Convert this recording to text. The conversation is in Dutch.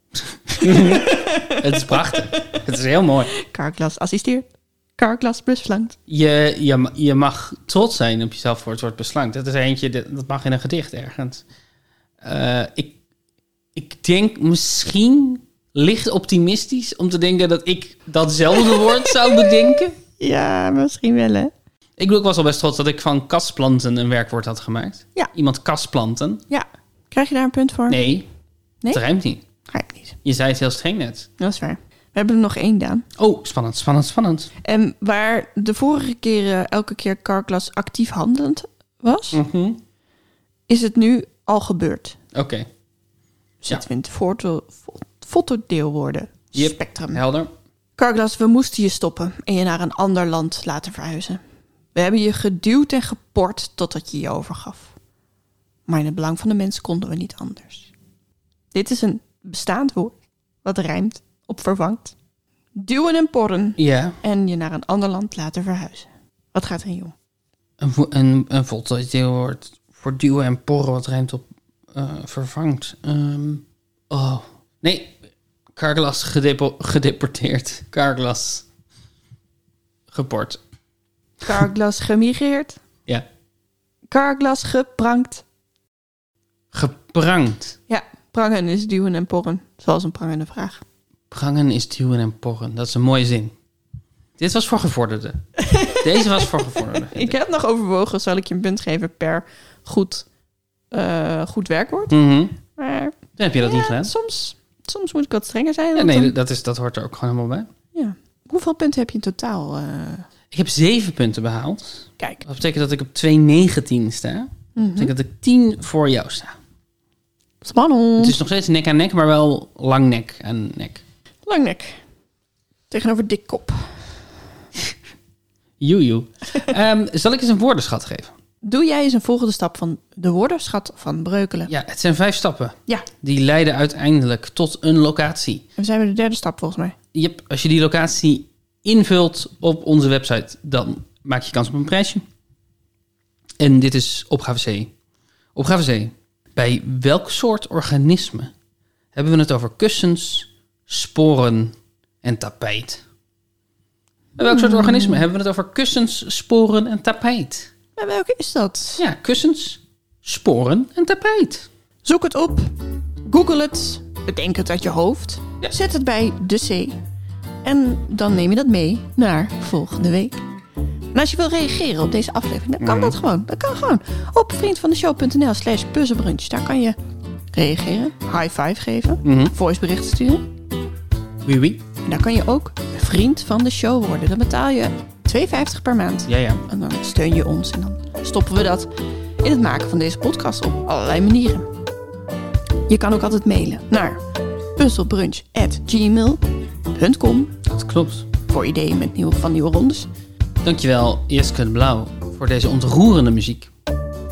het is prachtig. het is heel mooi. Karklas assisteert. Karklas beslankt. Je, je, ma- je mag trots zijn op jezelf voor het woord beslankt. Dat is eentje, dat dat mag in een gedicht ergens. Eh, ik, ik denk misschien licht optimistisch om te denken dat ik datzelfde woord zou bedenken. Ja, misschien wel hè. Ik, bedoel, ik was al best trots dat ik van kasplanten een werkwoord had gemaakt. Ja. Iemand kasplanten. Ja. Krijg je daar een punt voor? Nee, Nee? dat ruimt niet. Rijmt niet. Je zei het heel streng net. Dat is waar. We hebben er nog één, Daan. Oh, spannend, spannend, spannend. En waar de vorige keren elke keer Karklas actief handelend was, Mhm. is het nu al gebeurd. Oké, Zitten we in het foto, fo- fotodeelwoorden Yep. spectrum. helder. Carglass, we moesten je stoppen en je naar een ander land laten verhuizen. We hebben je geduwd en geport totdat je je overgaf. Maar in het belang van de mens konden we niet anders. Dit is een bestaand woord wat rijmt op vervangt. Duwen en porren Ja, en je naar een ander land laten verhuizen. Wat gaat erin om? een, vo- een, een voltooid deelwoord voor duwen en porren wat rijmt op eh, vervangt. Ehm, oh, nee. Karglas gedepo- gedeporteerd. Karglas geport. Carglass gemigreerd, Ja. Carglass geprankt. Geprangt. Ja, prangen is duwen en porren, zoals een prangende vraag. Prangen is duwen en porren. Dat is een mooie zin. Dit was voor gevorderden. Deze was voor gevorderden. vind Ik heb nog overwogen, zal ik je een punt geven per goed, eh, goed werkwoord. Mhm. Maar Dan heb je dat ja, niet gedaan. soms, soms moet ik wat strenger zijn. Ja, want nee, dan- dat, is, dat hoort er ook gewoon helemaal bij. ja. Hoeveel punten heb je in totaal? eh? Ik heb zeven punten behaald. kijk, Dat betekent dat ik op 219 sta. Dat betekent dat ik 10 voor jou sta. spannend. Het is nog steeds nek aan nek, maar wel lang nek aan nek. Langnek. Tegenover dikkop. Joejoe. Ehm zal ik eens een woordenschat geven? Doe jij eens een volgende stap van de woordenschat van Breukelen. Ja, het zijn vijf stappen. Ja. Die leiden uiteindelijk tot een locatie. En we zijn bij de derde stap volgens mij. Jep, als je die locatie invult op onze website, dan maak je kans op een prijsje. En dit is opgave C. Opgave C. Bij welk soort organisme hebben we het over kussens, sporen en tapijt? Bij welk soort organisme hebben we het over kussens, sporen en tapijt? Maar welke is dat? Ja, kussens, sporen en tapijt. Zoek het op. Google het. Bedenk het uit je hoofd. Ja. Zet het bij de C. En dan neem je dat mee naar volgende week. En als je wil reageren op deze aflevering, dan kan Mhm. dat gewoon. Dat kan gewoon. Op vriendvandeshow.nl slash puzzelbrunch. Daar kan je reageren, high five geven, Mhm. voiceberichten sturen. Wie wie? En daar kan je ook vriend van de show worden. Dan betaal je 2,50 per maand. Ja, ja. En dan steun je ons en dan stoppen we dat in het maken van deze podcast op allerlei manieren. Je kan ook altijd mailen naar puzzelbrunch.gmail.com Dat klopt. voor ideeën met nieuwe, van nieuwe rondes. Dankjewel, Jeske de Blauw, voor deze ontroerende muziek.